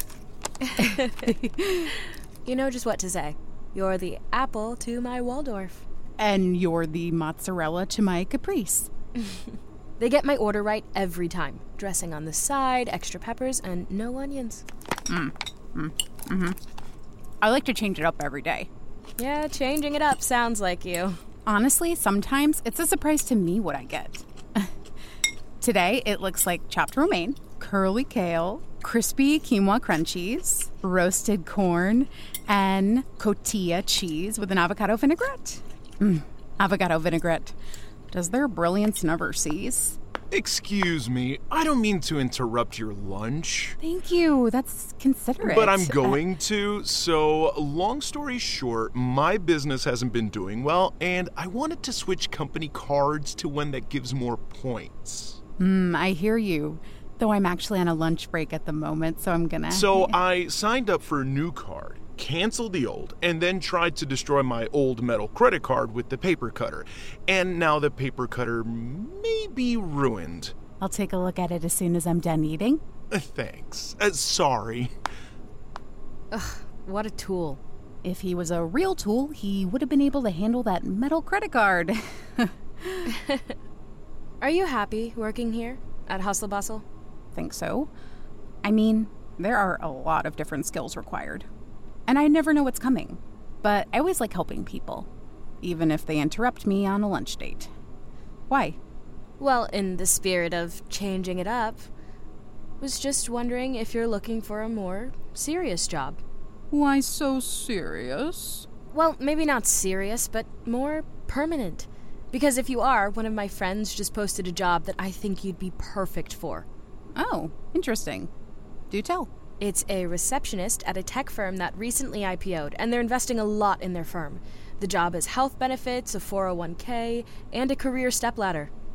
You know just what to say. You're the apple to my Waldorf. And you're the mozzarella to my caprice. They get my order right every time. Dressing on the side, extra peppers, and no onions. I like to change it up every day. Yeah, changing it up sounds like you. Honestly, sometimes it's a surprise to me what I get. Today, it looks like chopped romaine, curly kale, crispy quinoa crunchies, roasted corn, and cotija cheese with an avocado vinaigrette. Mm, avocado vinaigrette. Does their brilliance never cease? Excuse me, I don't mean to interrupt your lunch, Thank you. That's considerate. but I'm Uh, going to. So, long story short, my business hasn't been doing well, and I wanted to switch company cards to one that gives more points. Mm, I hear you. Though I'm actually on a lunch break at the moment, so I'm gonna. So, I signed up for a new card, canceled the old, and then tried to destroy my old metal credit card with the paper cutter. And now the paper cutter may be ruined. I'll take a look at it as soon as I'm done eating. Thanks. Uh, sorry. What a tool. If he was a real tool, he would have been able to handle that metal credit card. Are you happy working here at Hustle Bustle? Think so? I mean, there are a lot of different skills required. And I never know what's coming. But I always like helping people, even if they interrupt me on a lunch date. Why? Well, in the spirit of changing it up, was just wondering if you're looking for a more serious job. Why so serious? Well, maybe not serious, but more permanent. Because if you are, one of my friends just posted a job that I think you'd be perfect for. Oh, interesting. Do tell. It's a receptionist at a tech firm that recently IPO'd, and they're investing a lot in their firm. The job has health benefits, a 401k, and a career stepladder.